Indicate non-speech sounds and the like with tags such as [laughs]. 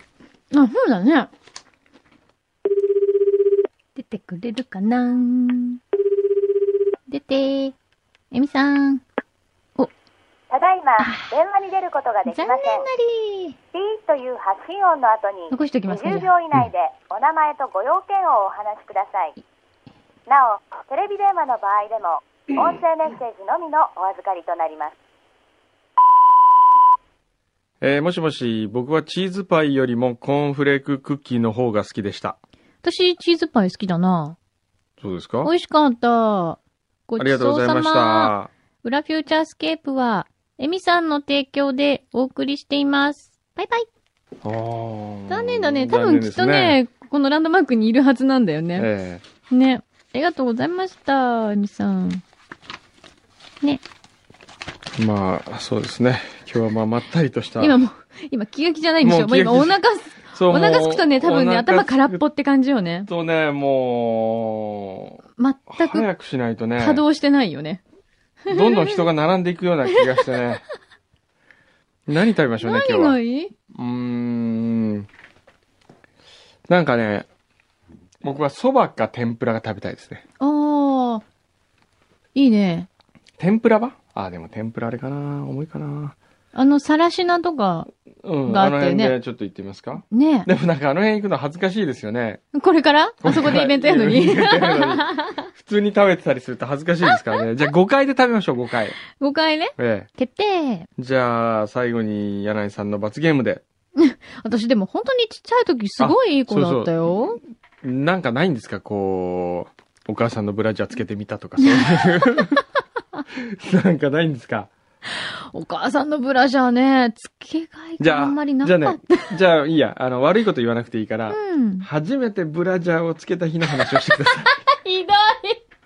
あ、そうだね。出てくれるかな出て。えみさん。ただいま、電話に出ることができません残念。なり。ピーという発信音の後に、残しときますかじゃあ20秒以内でお名前とご用件をお話しください。なお、テレビ電話の場合でも、音声メッセージのみのお預かりとなります。えー、もしもし、僕はチーズパイよりもコーンフレーククッキーの方が好きでした。私、チーズパイ好きだな。そうですか美味しかった。ごあちりそうさま。がとうございました。裏フューチャースケープは、エミさんの提供でお送りしています。バイバイ。残残念だね。多分きっとね、このランドマークにいるはずなんだよね。えね。ありがとうございました、エミさん。えまあ、そうですね。今日はまあ、まったりとした。今もう、今気が気じゃないんでしょ。ももうう気が今気お腹す、そうお腹すくとね、多分ね、頭空っぽっって感じよね。とね、もう、全く早くしないとね、稼働してないよね。どんどん人が並んでいくような気がして [laughs] ね。何食べましょうね、今何日は。がいいうーん。なんかね、僕は蕎麦か天ぷらが食べたいですね。ああ。いいね。天ぷらはあ、でも天ぷらあれかな重いかなあの、さらしなとか、うん。がああってのね辺でちょっと行ってみますかねでもなんかあの辺行くの恥ずかしいですよね。これからあそこでイベントやるの [laughs] イベにン。トやるのに普通に食べてたりすると恥ずかしいですからね。じゃあ5回で食べましょう、5回。 5回ね。ええ。決定。じゃあ、最後に柳井さんの罰ゲームで。私でも本当にちっちゃい時すごいいい子だったよ。なんかないんですかこう、お母さんのブラジャーつけてみたとか、そう [laughs] いう。なんかないんですかお母さんのブラジャーね、付け替えじがゃああ、んまりなじかゃっあた。ね、じゃあいいや、あの、悪いこと言わなくていいから、うん。初めてブラジャーをつけた日の話をしてください。ひどい。